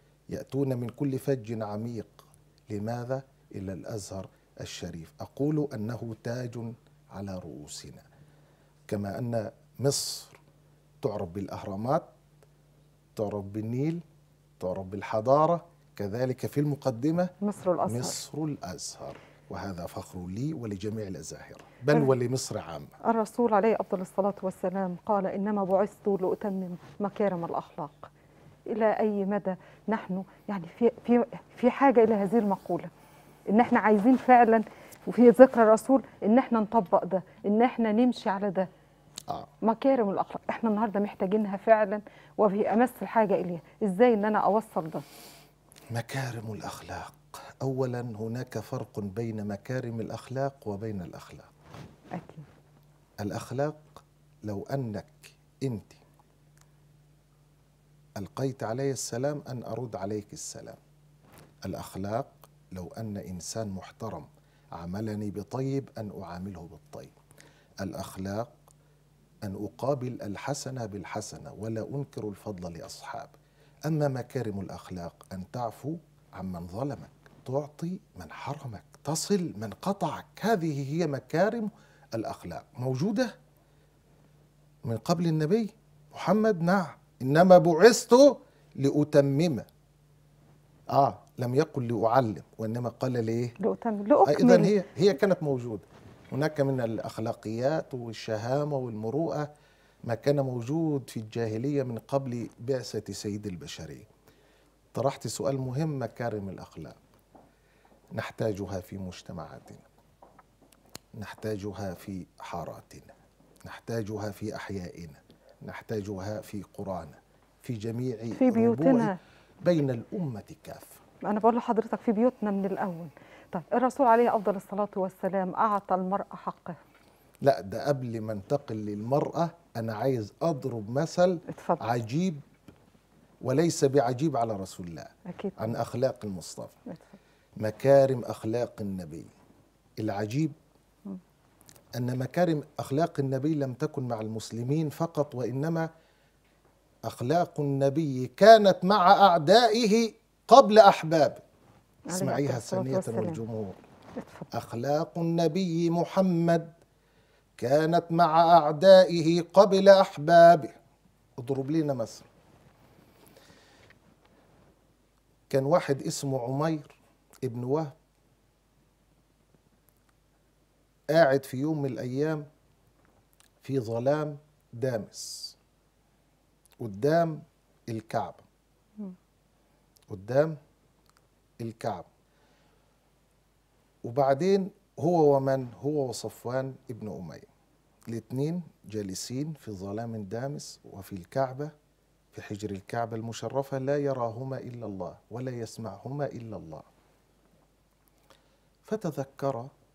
يأتون من كل فج عميق. لماذا؟ إلى الأزهر الشريف. أقول أنه تاج على رؤوسنا. كما أن مصر تعرف بالأهرامات تعرف بالنيل تعرف بالحضارة كذلك في المقدمة مصر الأزهر. مصر الأزهر. وهذا فخر لي ولجميع الأزاهرة بل ولمصر عامة. الرسول عليه أفضل الصلاة والسلام قال إنما بعثت لأتمم مكارم الأخلاق. إلى أي مدى نحن يعني في في في حاجة إلى هذه المقولة؟ إن إحنا عايزين فعلا وفي ذكر الرسول إن إحنا نطبق ده إن إحنا نمشي على ده. آه. مكارم الاخلاق إحنا النهارده محتاجينها فعلا وفي أمس الحاجة إليها. إزاي إن أنا أوصل ده؟ مكارم الأخلاق. أولا هناك فرق بين مكارم الأخلاق وبين الأخلاق. أكيد. الأخلاق لو أنك أنت ألقيت علي السلام أن أرد عليك السلام. الأخلاق لو أن إنسان محترم عاملني بطيب أن أعامله بالطيب. الأخلاق أن أقابل الحسنة بالحسنة ولا أنكر الفضل لأصحاب. أما مكارم الأخلاق أن تعفو عمن ظلمك تعطي من حرمك تصل من قطعك. هذه هي مكارم الأخلاق. موجودة من قبل النبي محمد؟ نعم. إنما بعثت لأتمم. آه لم يقل لأعلم وإنما قال لإيه؟ لأتمم إذا لأكمل. هي هي كانت موجودة. هناك من الأخلاقيات والشهامة والمروءة ما كان موجود في الجاهلية من قبل بعثة سيد البشرية طرحت سؤال مهم مكارم الأخلاق. نحتاجها في مجتمعاتنا نحتاجها في حاراتنا نحتاجها في أحيائنا نحتاجها في قرانا في جميع في بيوتنا. بين الأمة كافة أنا بقول لحضرتك في بيوتنا من الأول. طيب الرسول عليه أفضل الصلاة والسلام أعطى المرأة حقه. لا ده قبل ما انتقل للمرأة أنا عايز أضرب مثل اتفضل. عجيب وليس بعجيب على رسول الله أكيد. عن أخلاق المصطفى. اتفضل. مكارم أخلاق النبي. العجيب أن مكارم أخلاق النبي لم تكن مع المسلمين فقط وإنما أخلاق النبي كانت مع أعدائه قبل أحبابه. اسمعيها ثانية. والجمهور. أخلاق النبي محمد كانت مع أعدائه قبل أحبابه. اضرب لنا مثل. كان واحد اسمه عمير ابن وهب قاعد في يوم من الأيام في ظلام دامس قدام الكعبة. قدام الكعبة وبعدين هو ومن؟ هو وصفوان ابن أمية. الاثنين جالسين في ظلام دامس وفي الكعبة في حجر الكعبة المشرفة لا يراهما إلا الله ولا يسمعهما إلا الله. فتذكر